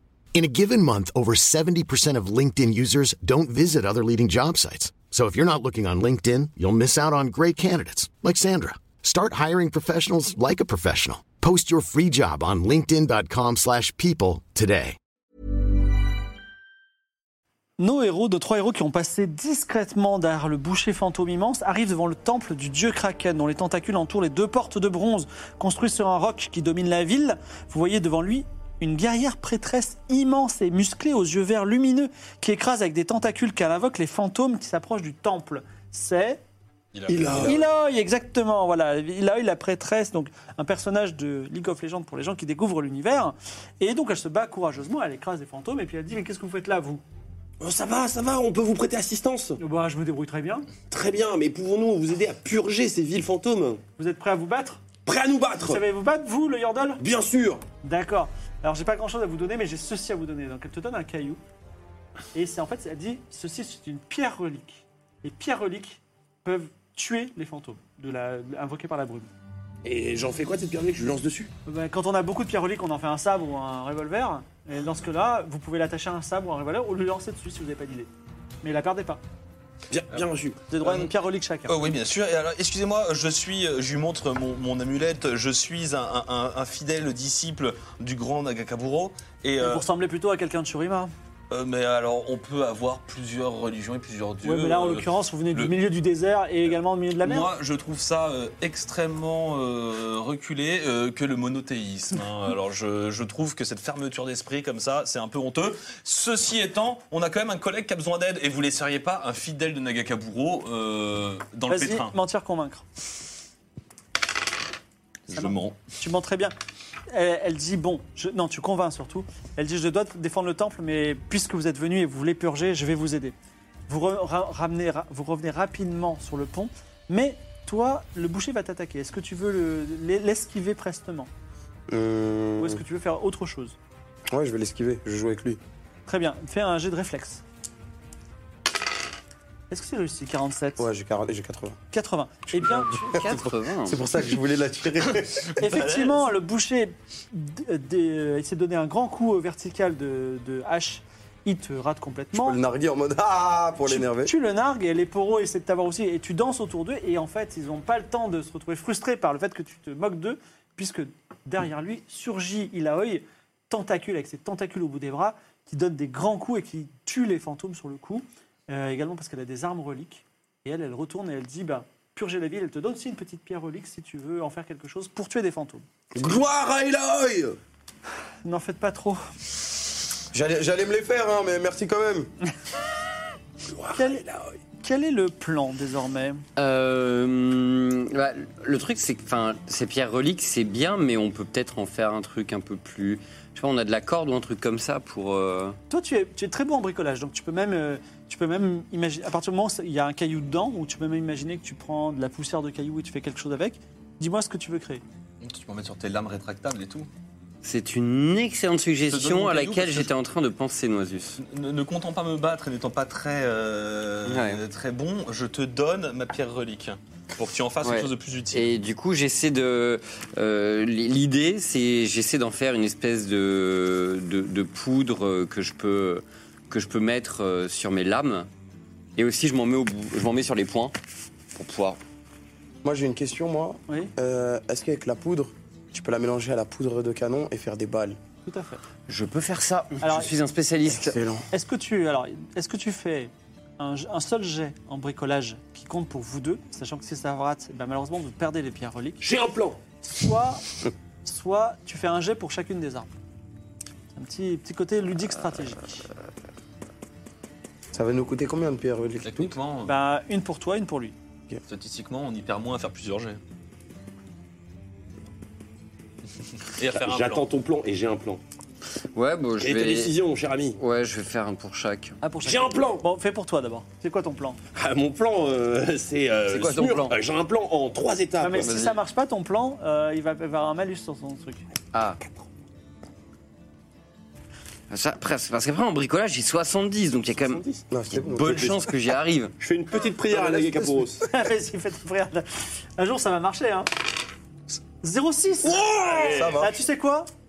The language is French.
In a given month, over 70% of LinkedIn users don't visit other leading job sites. So if you're not looking on LinkedIn, you'll miss out on great candidates like Sandra. Start hiring professionals like a professional. Post your free job on linkedin.com/people slash people today. Nos héros, nos trois héros qui ont passé discrètement derrière le boucher fantôme immense, arrivent devant le temple du dieu Kraken, dont les tentacules entourent les deux portes de bronze construites sur un roc qui domine la ville. Vous voyez devant lui une guerrière prêtresse immense et musclée aux yeux verts lumineux qui écrase avec des tentacules qu'elle invoque les fantômes qui s'approchent du temple. C'est Il a. Iloy, exactement, voilà. Iloy, la prêtresse, donc un personnage de League of Legends pour les gens qui découvrent l'univers. Et donc elle se bat courageusement, elle écrase des fantômes et puis elle dit Mais qu'est-ce que vous faites là, vous Oh, ça va, ça va, on peut vous prêter assistance. Bah, je me débrouille très bien. Très bien, mais pouvons-nous vous aider à purger ces villes fantômes Vous êtes prêts à vous battre Prêt à nous battre Vous savez vous battre, vous, le Yordle Bien sûr D'accord. Alors, j'ai pas grand chose à vous donner, mais j'ai ceci à vous donner. Donc, elle te donne un caillou. Et c'est en fait, elle dit ceci, c'est une pierre relique. Les pierres reliques peuvent tuer les fantômes de la, invoqués par la brume. Et j'en fais quoi de cette pierre que je lui lance dessus Ben, Quand on a beaucoup de pierres reliques, on en fait un sabre ou un revolver. Et dans ce cas-là, vous pouvez l'attacher à un sabre ou un revolver ou le lancer dessus si vous n'avez pas d'idée. Mais la perdez pas. Euh, Bien, Ah. bien reçu. Vous avez droit à une pierre relique chacun. Oh oui, bien sûr. Et alors, excusez-moi, je suis, euh, je lui montre mon, mon amulette. Je suis un, un- un- un fidèle disciple du grand Nagakaburo. Et, Et euh, Vous ressemblez plutôt à quelqu'un de Shurima. euh, mais alors, on peut avoir plusieurs religions et plusieurs dieux. Ouais, mais là, en euh, l'occurrence, vous venez du le- milieu du désert et également du milieu de la mer. Moi, je trouve ça euh, extrêmement euh, reculé euh, que le monothéisme. hein. Alors, je, je trouve que cette fermeture d'esprit comme ça, c'est un peu honteux. Ceci étant, on a quand même un collègue qui a besoin d'aide et vous laisseriez pas un fidèle de Nagakaburo euh, dans le Vas-y, pétrin. mentir, convaincre. Je mens. Tu mens très bien. Elle, elle dit bon, je- non, tu convaincs surtout. Elle dit je dois défendre le temple, mais puisque vous êtes venu et vous voulez purger, je vais vous aider. Vous, re- ra- ramenez, ra- vous revenez rapidement sur le pont, mais toi, le boucher va t'attaquer. Est-ce que tu veux le- l'es- l'esquiver prestement Hum, ou est-ce que tu veux faire autre chose Ouais, je vais l'esquiver, je joue avec lui. Très bien, fais un jet de réflexe. Est-ce que c'est réussi 47 Ouais, j'ai 40 j'ai 80. 80. Eh bien, tu- 80. C'est pour ça que je voulais l'attirer. Effectivement, le boucher d- d- euh, essaie de donner un grand coup euh, vertical de, de hache. Il te rate complètement. le narguer en mode Ah pour Tu- l'énerver. Tu, le nargues et les poros essaient de t'avoir aussi. Et tu danses autour d'eux. Et en fait, ils n'ont pas le temps de se retrouver frustrés par le fait que tu te moques d'eux, puisque derrière lui surgit Ilaoi, tentacule avec ses tentacules au bout des bras, qui donne des grands coups et qui tue les fantômes sur le coup. Euh, également parce qu'elle a des armes reliques. Et elle, elle retourne et elle dit bah, Purger la ville, elle te donne aussi une petite pierre relique si tu veux en faire quelque chose pour tuer des fantômes. Gloire à Eloy N'en faites pas trop. J'allais j'allais me les faire, hein, mais merci quand même. Quel, quel est le plan désormais Euh, bah, le truc, c'est que enfin, ces pierres reliques, c'est bien, mais on peut peut-être en faire un truc un peu plus. Je sais pas, on a de la corde ou un truc comme ça pour. euh, Toi, tu es, tu es très bon en bricolage, donc tu peux même, euh, tu peux même imaginer. À partir du moment où il y a un caillou dedans, ou tu peux même imaginer que tu prends de la poussière de caillou et tu fais quelque chose avec. Dis-moi ce que tu veux créer. Tu peux mettre sur tes lames rétractables et tout. C'est une excellente Je te donne suggestion mon à caillou parce laquelle que j'étais en train de penser, Noisus. Ne, ne comptant pas me battre et n'étant pas très, euh, Ouais. très bon, je te donne ma pierre relique pour que tu en fasses Ouais. quelque chose de plus utile. Et du coup, j'essaie de. euh, L'idée, c'est j'essaie d'en faire une espèce de, de, de poudre euh, que je peux que je peux mettre euh, sur mes lames. Et aussi, je m'en mets au bout- je m'en mets sur les poings pour pouvoir. Moi j'ai une question, moi. Oui, Euh, Est-ce qu'avec la poudre, tu peux la mélanger à la poudre de canon et faire des balles tout à fait. Je peux faire ça. Alors- je suis un spécialiste. Excellent. Est-ce que tu, alors, est-ce que tu fais un, j- un seul jet en bricolage qui compte pour vous deux, sachant que si ça rate, eh ben, malheureusement vous perdez les pierres reliques. J'ai un plan Soit, soit tu fais un jet pour chacune des armes. Un petit, petit côté ludique stratégique. Ça va nous coûter combien de pierres reliques tout Techniquement, Bah, une pour toi, une pour lui. statistiquement, on y perd moins à faire plusieurs jets. et à faire un J'attends plan. ton plan et j'ai un plan. Ouais, bon, je Et tes vais. décisions, cher ami Ouais, je vais faire un pour chaque. Ah, pour J'ai chacun. un plan Bon, fais pour toi d'abord. C'est quoi ton plan Ah, Mon plan, euh, c'est. euh, C'est quoi ton smur. plan Euh, J'ai un plan en trois étapes. Non, Ah, bah, mais si vas-y. ça marche pas, ton plan, euh, il va il va avoir un malus sur son truc. Ah. Ça, presque. Parce qu'après, en bricolage, j'ai 70, donc il y a quand même 70. Non, c'est bon. bonne chance que j'y arrive. Je fais une petite prière à Nagé Capouros. Ah, Vas-y, fais ton frère. Un jour, ça va marcher. Hein. 06 Ça va. Ah, tu sais quoi